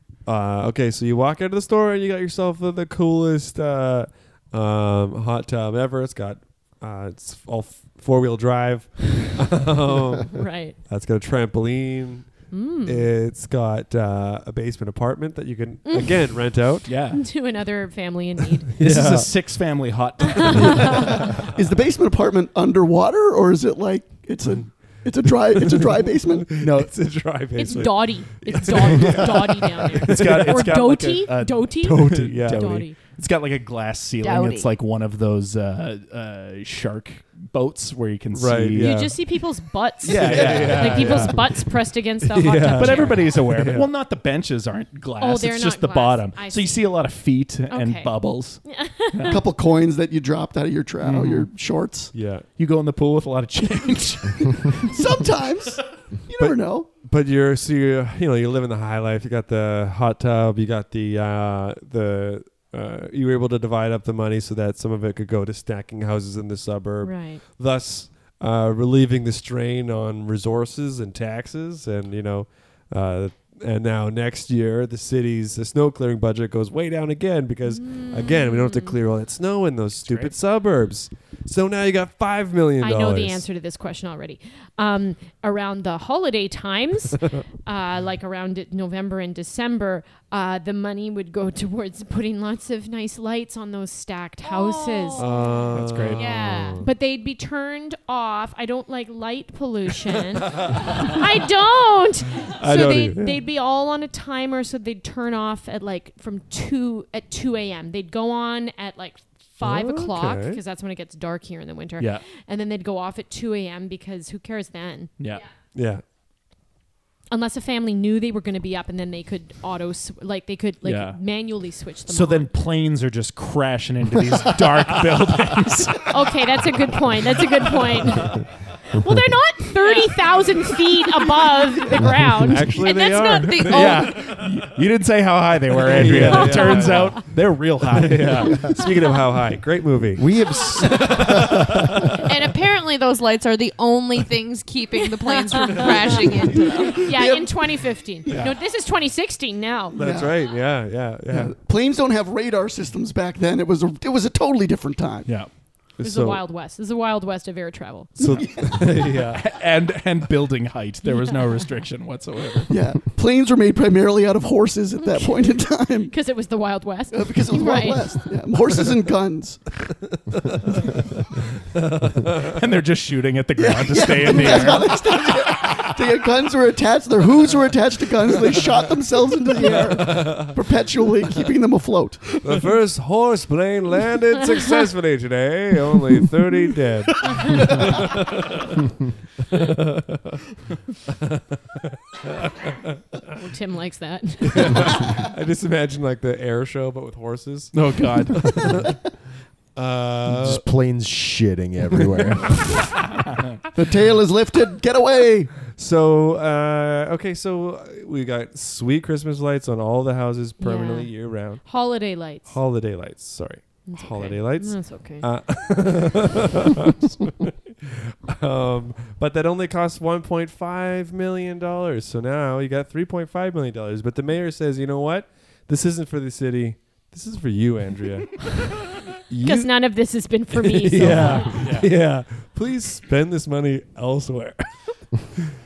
Uh, okay, so you walk out of the store and you got yourself the, the coolest uh, um, hot tub ever. It's got uh, it's all f- four wheel drive. Um, Right. That's got a trampoline. Mm. It's got uh, a basement apartment that you can Mm. again rent out. Yeah. to another family in need. This is Yeah. a six family hot tub. is the basement apartment underwater or is it like it's a It's a dry. It's a dry basement. No, it's a dry basement. It's dotty. It's dotty, dotty down there. It's got, it's or got doty. Like a, a doty. Doty, yeah. Doty. It's got like a glass ceiling. Doty. It's like one of those uh, uh, shark boats where you can Right, see. yeah. You just see people's butts. Yeah, yeah, yeah, like people's yeah. butts pressed against the hot tub uh, But chair. everybody's aware. of it. Yeah. Well, not the benches aren't glass. Oh, it's they're just not the glass. bottom. I So you see a lot of feet and Okay. bubbles. Mm-hmm. a couple coins that you dropped out of your trow, your shorts. Yeah. You go in the pool with a lot of change. Sometimes you never know. But you're so you you know you're living the high life. You got the hot tub. You got the uh, the uh, you were able to divide up the money so that some of it could go to stacking houses in the suburb, Right. Thus uh, relieving the strain on resources and taxes, and you know, uh, and now next year the city's the snow clearing budget goes way down again because again we don't have to clear all that snow in those stupid suburbs. So now you got five million. I know the answer to this question already. Um, around the holiday times, uh, like around it- November and December, uh, the money would go towards putting lots of nice lights on those stacked houses. Oh. That's great. Yeah, but they'd be turned off. I don't like light pollution. I don't. I so don't they either. they'd be all on a timer, so they'd turn off at like from two at two a.m. They'd go on at like five o'clock Okay. because that's when it gets dark here in the winter. Yeah. And then they'd go off at 2 a.m. because who cares then? Yeah. Yeah. Unless a family knew they were going to be up and then they could auto, sw- like they could like Yeah. manually switch them. So on. then planes are just crashing into these dark buildings. okay, that's a good point. That's a good point. Well, they're not 30,000 feet above the ground. Actually, and they that's are. not the yeah. You didn't say how high they were, Andrea. Yeah, it yeah, turns yeah. out they're real high. Yeah. Speaking of how high, great movie. We have. and apparently, those lights are the only things keeping the planes from crashing into them. Yeah, in 2015. Yeah. No, this is 2016 now. That's right. Yeah, yeah, yeah. Planes don't have radar systems back then. It was a, it was a totally different time. Yeah. This is the Wild West. This is the Wild West of air travel. So, yeah. And and building height. There was no restriction whatsoever. Yeah, planes were made primarily out of horses at that point in time. Because it was the Wild West. because it was Wild West. Yeah, horses and guns. and they're just shooting at the ground to stay in the That's how air. they stayed there. Their guns were attached. Their hooves were attached to guns. They shot themselves into the air, perpetually keeping them afloat. The first horse plane landed successfully today. Only 30 dead. Oh, Tim likes that. I just imagine like the air show, but with horses. Oh, God. uh, just planes shitting everywhere. The tail is lifted. Get away. so, uh, okay, so we got sweet Christmas lights on all the houses permanently Yeah. year round. Holiday lights. Holiday lights, sorry. That's okay. Mm. Holiday lights. That's okay. Uh, um, but that only costs $1.5 million. So now you got $3.5 million. But the mayor says, you know what? This isn't for the city. This is for you, Andrea. Because You- none of this has been for me. So far. yeah, yeah. Please spend this money elsewhere.